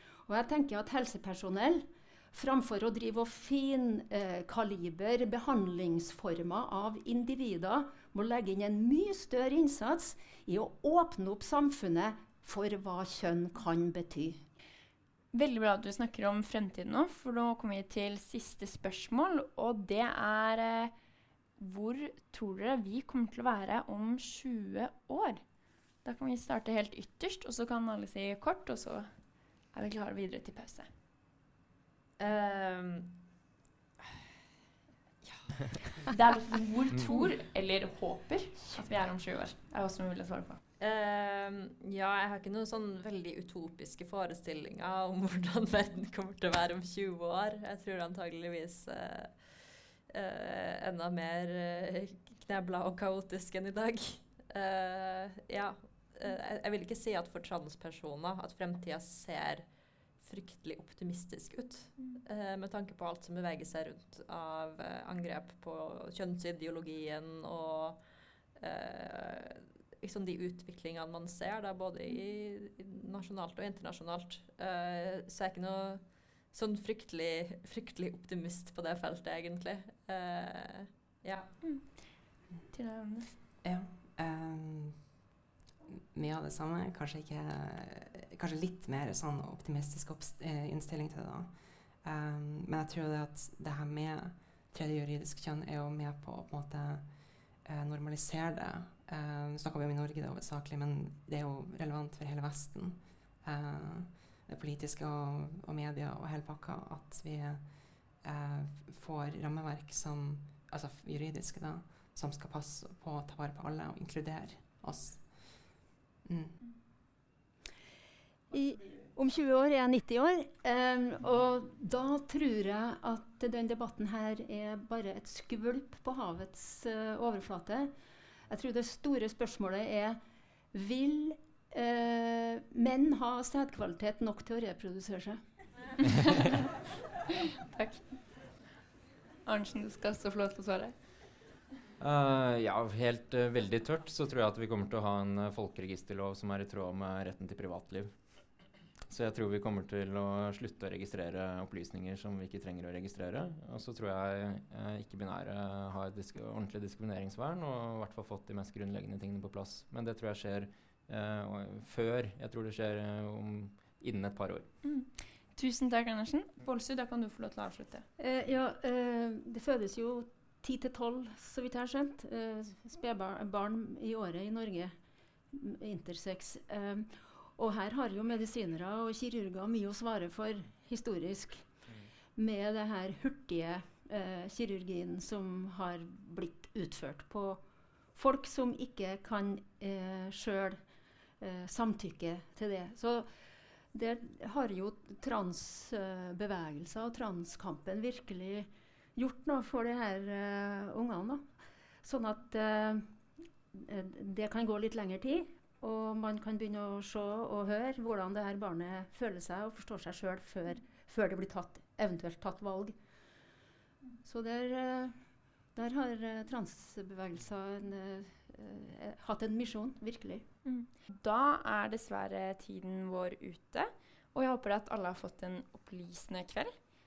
Og jeg tenker at helsepersonell Framfor å drive og finkaliber eh, behandlingsformer av individer, må legge inn en mye større innsats i å åpne opp samfunnet for hva kjønn kan bety. Veldig bra at du snakker om fremtiden nå, for nå kommer vi til siste spørsmål. Og det er eh, hvor tror dere vi kommer til å være om 20 år? Da kan vi starte helt ytterst, og så kan alle si kort, og så er vi klare videre til pause. Um. Det er hvor tror eller håper at vi er om sju år. er også mulig å svare på. Uh, ja, jeg har ikke noen sånn veldig utopiske forestillinger om hvordan verden kommer til å være om 20 år. Jeg tror antageligvis uh, uh, enda mer knebla og kaotisk enn i dag. ja. Jeg vil ikke si at for transpersoner at fremtida ser fryktelig optimistisk ut. Mm. Eh, med tanke på alt som beveger seg rundt av eh, angrep på kjønnsideologien og eh, liksom de utviklingene man ser, da, både i, i nasjonalt og internasjonalt. Uh, så jeg er ikke noe sånn fryktelig, fryktelig optimist på det feltet, egentlig. Uh, ja. Mm. Tina Agnes. Ja. Um mye av det samme. Kanskje, ikke, kanskje litt mer sånn optimistisk eh, innstilling til det. da. Um, men jeg tror det at det her med tredje juridisk kjønn er jo med på å på en måte uh, normalisere det. Nå snakker vi om i Norge det hovedsakelig, men det er jo relevant for hele Vesten. Uh, det politiske og, og media og hele pakka. At vi får rammeverk som, altså juridiske, da, som skal passe på å ta vare på alle og inkludere oss. I, om 20 år er jeg 90 år, um, og da tror jeg at den debatten her er bare et skvulp på havets uh, overflate. Jeg tror det store spørsmålet er vil uh, menn ha sædkvalitet nok til å reprodusere seg? Takk. Arntzen, du skal også få lov til å svare. Uh, ja, helt uh, veldig tørt så tror jeg at vi kommer til å ha en uh, folkeregisterlov som er i tråd med retten til privatliv. Så jeg tror vi kommer til å slutte å registrere opplysninger som vi ikke trenger å registrere. Og så tror jeg ikke-binære har disk ordentlig diskrimineringsvern og i hvert fall fått de mest grunnleggende tingene på plass. Men det tror jeg skjer før. Jeg tror det skjer om, innen et par år. Mm. Tusen takk, Andersen. Bolsø, da kan du få lov til å avslutte. ja, det fødes jo ti til tolv, så vidt jeg har skjønt, uh, spedbarn i året i Norge. Intersex. Um, og her har jo medisinere og kirurger mye å svare for historisk. Mm. Med det her hurtige uh, kirurgien som har blitt utført på folk som ikke kan uh, sjøl uh, samtykke til det. Så der har jo transbevegelser og transkampen virkelig gjort noe for de her uh, ungene. Sånn at uh, det kan gå litt lengre tid. Og man kan begynne å se og høre hvordan det her barnet føler seg og forstår seg sjøl før, før, det blir tatt, eventuelt tatt valg. Så der, uh, der har transbevegelser hatt en misjon, virkelig. Mm. Da er dessverre tiden vår ute. Og jeg håper at alle har fått en opplysende kveld.